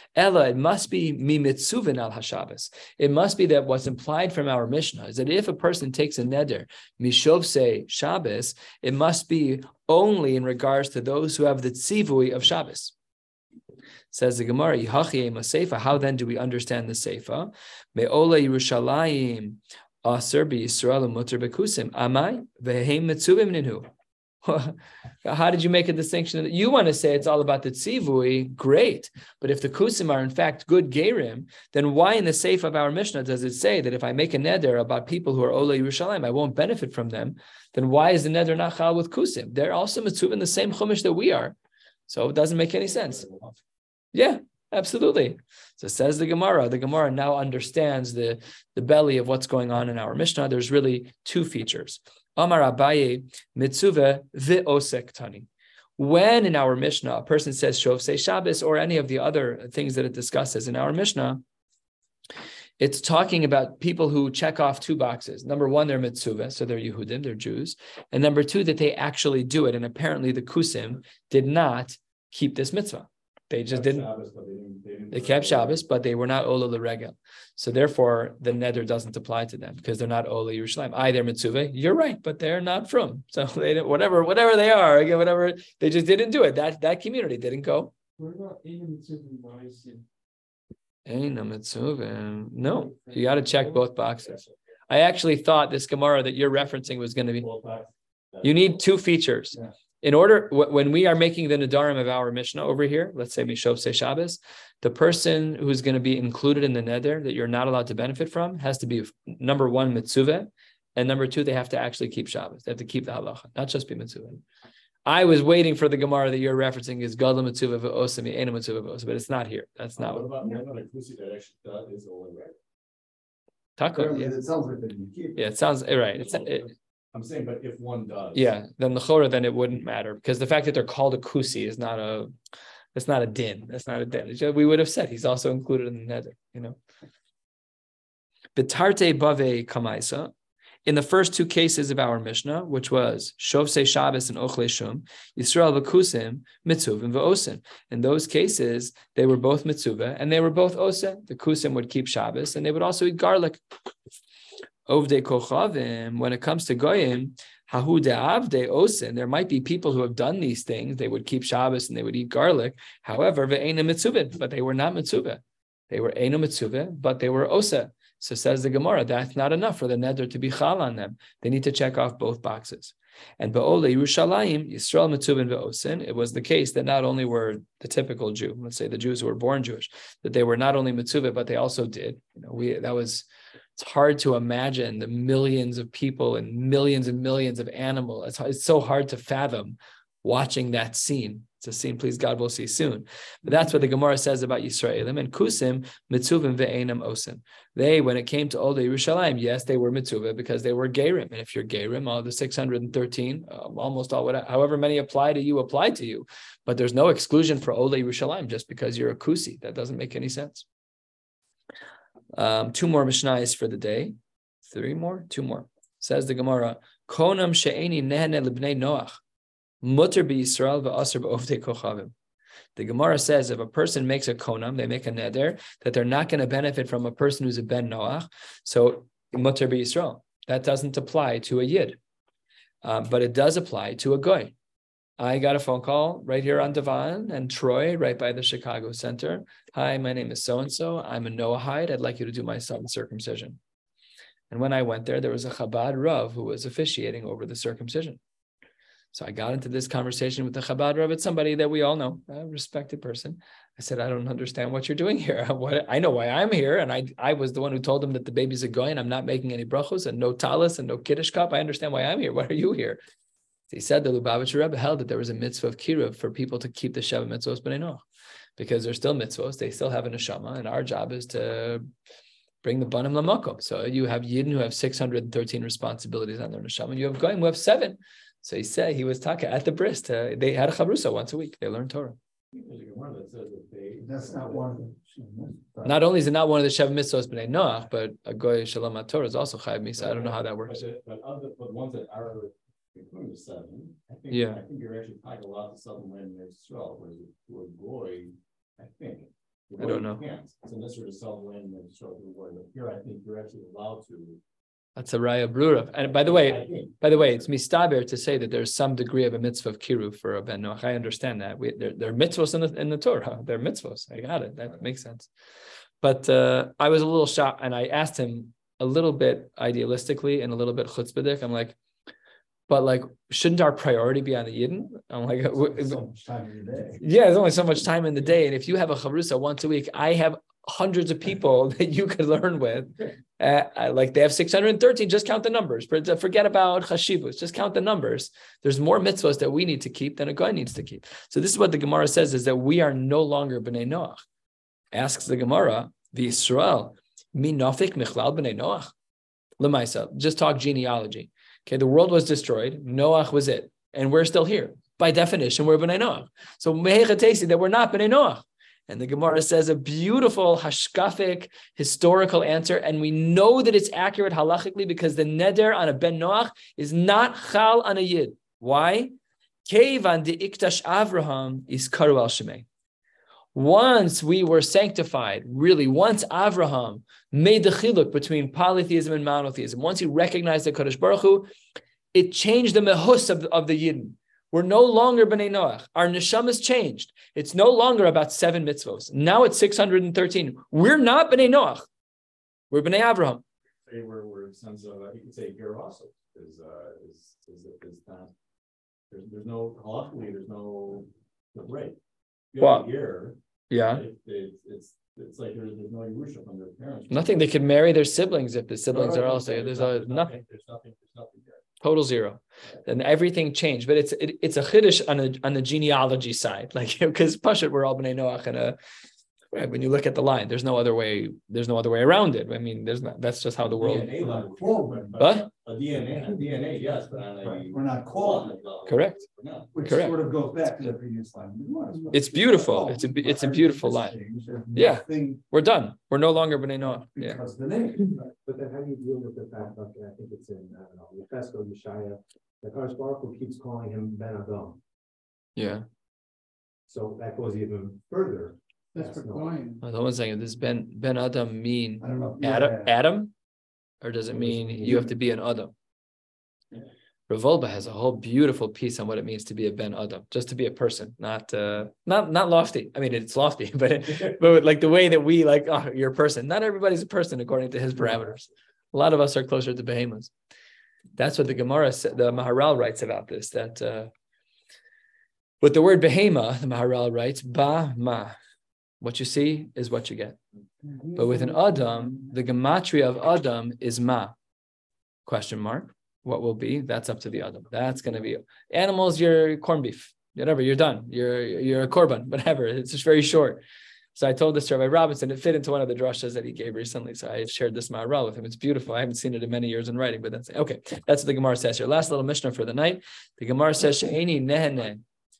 Ella, it must be mi mitzuvin al hashabbos. It must be that what's implied from our Mishnah is that if a person takes a neder mishovsei Shabbos, it must be only in regards to those who have the tzivui of Shabbos. Says the Gemara, Seifa. How then do we understand the Seifa? Me'ola Yerushalayim aser b'Yisrael mutter bekusim. Amai ve'heim mitzuvim ninhu. How did you make a distinction? that You want to say it's all about the tzivui, great. But if the kusim are in fact good gerim, then why in the safe of our Mishnah does it say that if I make a neder about people who are Ola Yerushalayim, I won't benefit from them? Then why is the neder not chal with kusim? They're also mitzvah in the same chumash that we are. So it doesn't make any sense. Yeah, absolutely. So says the Gemara. The Gemara now understands the, the belly of what's going on in our Mishnah. There's really two features. Amar Abaye mitzvah ve'osek tani. When in our Mishnah a person says Shov say Shabbos or any of the other things that it discusses in our Mishnah, it's talking about people who check off two boxes. Number one, they're mitzvah, so they're Yehudim, they're Jews. And number two, that they actually do it. And apparently the Kusim did not keep this mitzvah. They just didn't. They kept Shabbos, but they were not Ola L'Regel. So therefore, the neder doesn't apply to them because they're not Ola Yerushalayim. I, they're Mitzvah. You're right, but they're not frum. So they didn't, whatever, whatever they are, again, whatever they just didn't do it. That that community didn't go. What about Ina Mitzvah Ma'asim? Ain't a mitzvah. No, you got to check both boxes. I actually thought this Gemara that you're referencing was going to be. You need two features. Yeah. In order, when we are making the Nadarim of our Mishnah over here, let's say Mishov say Shabbos, the person who's going to be included in the Neder that you're not allowed to benefit from has to be number one, Mitzvah, and number two, they have to actually keep Shabbos. They have to keep the halacha, not just be Mitzvah. I was waiting for the Gemara that you're referencing is Gadol Mitzvah v'osami, Ena Mitzvah v'osam, but it's not here. That's not what. about one other kusi that actually does is only red? Taka, yeah. It sounds like that you keep. Yeah, it sounds right. It's it, I'm saying, but if one does. yeah. Then the chora, then it wouldn't matter because the fact that they're called a kusi is not a, it's not a din. That's not a din. We would have said he's also included in the neder. You know. Betarte bave kamaisa. In the first two cases of our Mishnah, which was Shovse Shabbos and Ochle Shum, Yisrael v'kusim, mitzuvim v'osin. In those cases, they were both mitzuvah and they were both osa. The kusim would keep Shabbos and they would also eat garlic. Ovde kochavim, when it comes to goyim, hahu de'avde osin, there might be people who have done these things. They would keep Shabbos and they would eat garlic. However, but they were not mitzuvah. They were ena mitzuvah, but they were osa. So says the Gemara, that's not enough for the neder to be chal on them. They need to check off both boxes. And Ba'ole Yerushalayim, Yisrael Mitzuvin Ve'osin, it was the case that not only were the typical Jew, let's say the Jews who were born Jewish, that they were not only Mitzuvah, but they also did. You know, we that was it's hard to imagine the millions of people and millions and millions of animals. It's, it's so hard to fathom watching that scene. It's a scene, please God, we'll see soon. But that's what the Gemara says about Yisraelim and Kusim, mitzuvim ve'enam osim. They, when it came to Old Yerushalayim, yes, they were mitzvah because they were gerim. And if you're gerim, all the 613, um, almost all, however many apply to you, apply to you. But there's no exclusion for Old Yerushalayim just because you're a kusi. That doesn't make any sense. Um, two more Mishnahs for the day. Three more? Two more. Says the Gemara, Konam she'eni nehne libnei Noach. Mutter Yisrael v'aser b'ovdei kochavim. The Gemara says if a person makes a konam, they make a neder, that they're not going to benefit from a person who's a ben noach. So mutter Yisrael. That doesn't apply to a yid, um, but it does apply to a goy. I got a phone call right here on Devon and Troy, right by the Chicago Center. Hi, my name is so and so. I'm a Noahide. I'd like you to do my son's circumcision. And when I went there, there was a Chabad Rav who was officiating over the circumcision. So I got into this conversation with the Chabad Rav. It's somebody that we all know, a respected person. I said, I don't understand what you're doing here. What I know why I'm here, and I I was the one who told him that the baby's a going. I'm not making any brachos and no talis and no kiddush cup. I understand why I'm here. Why are you here? He said the Lubavitcher Rebbe held that there was a mitzvah of kiruv for people to keep the Sheva mitzvahs b'nei Noach, because they're still mitzvahs. They still have a neshama, and our job is to bring the banim lamakom. So you have yidden who have 613 responsibilities on their neshama, and you have goyim who have seven. So he said he was talking at the bris. To, they had a chavrusa once a week. They learned Torah. That's not one of them. Not only is it not one of the Shev Mitzvos B'nai Noach, but a Goy Shalom Torah is also Chayav Misa. I don't know how that works. But, but other, but ones that are including the seven, I think, Yeah. I think you're actually talking a lot to when there's twelve, whereas with Goy, I think. I don't know. Can't, it's necessary to sell land and the Goy, but here I think you're actually allowed to. That's a Raya Brura. And by the way, by the way, it's mistaber to say that there's some degree of a mitzvah of kiruv for a ben Noach. I understand that. We there, there are mitzvahs in the in the Torah. They're mitzvahs. I got it. That makes sense. But uh, I was a little shocked, and I asked him a little bit idealistically and a little bit chutzpahdik. I'm like, but like, shouldn't our priority be on the Yidden? I'm like, w- So much time in the day. yeah, there's only so much time in the day, and if you have a chavrusa once a week, I have hundreds of people that you could learn with. Uh, I- like they have 613, just count the numbers. Forget about chashivus, just count the numbers. There's more mitzvahs that we need to keep than a guy needs to keep. So this is what the Gemara says: is that we are no longer bnei Noach. Asks the Gemara, the Israel, mi nafik michlal bnei Noach. Lemaisa, just talk genealogy. Okay, the world was destroyed. Noach was it, and we're still here. By definition, we're bnei Noach. So mehechatesi that we're not bnei Noach. And the Gemara says a beautiful hashkafic historical answer, and we know that it's accurate halachically because the neder on a ben Noach is not chal on a yid. Why? Kevan de iktash Avraham is karu al shemei. Once we were sanctified, really, once Avraham made the chiluk between polytheism and monotheism, once he recognized the Kadosh Baruch Hu, it changed the mehus of, of the Yidden. We're no longer B'nai Noach. Our neshama has changed. It's no longer about seven mitzvos. Now it's 613. We're not B'nai Noach. We're B'nai Avraham. Say we're, sense of, you could say here also is, uh, is, is, is not. There's, there's no, luckily, there's no, right. Well, Here. Yeah. It, it, it's, it's like there's, there's no Yerusha from their parents. Nothing. They can marry their siblings if the siblings No, no, are also there's there's a, nothing. There's nothing, there's nothing there. Total zero. And everything changed. But it's it, it's a chiddush on a on the genealogy side. Like because Pashut, we're all B'nai Noach and a right, when you look at the line, there's no other way, there's no other way around it. I mean, there's not that's just how the world. Forward, but What? A DNA, a DNA, yes, but on a. We're not called, level, Correct. we're which Correct. sort of goes back to the previous line. It's beautiful. Oh, it's a be- it's a beautiful line. Yeah. Thing we're done. We're no longer B'nai Noach. Yeah. because the name. But then how do you deal with the fact, that I think it's in, I don't know, Yechezkel, Yeshaya, the Kadosh Baruch Hu keeps calling him Ben Adam. Yeah. So that goes even further. That's for That's not- coin. Hold on one second. Does Ben Ben Adam mean I don't know. Adam Adam? Or does it mean you have to be an Adam? Rav Wolbe has a whole beautiful piece on what it means to be a Ben Adam, just to be a person, not uh not not lofty. I mean it's lofty, but but like the way that we like, oh, you're a person. Not everybody's a person according to his parameters. A lot of us are closer to behemoths. That's what the Gemara the Maharal writes about this. That uh with the word behema, the Maharal writes, ba ma. What you see is what you get. Mm-hmm. But with an Adam, the gematria of Adam is ma. Question mark. What will be? That's up to the Adam. That's going to be animals. Your corned beef. whatever, you're done. You're you're a korban, whatever. It's just very short. So I told this to Rabbi Robinson. It fit into one of the drushes that he gave recently. So I shared this Maharal with him. It's beautiful. I haven't seen it in many years in writing, but that's okay. That's what the Gemara says here. Last little Mishnah for the night. The Gemara says, "She'eni nehene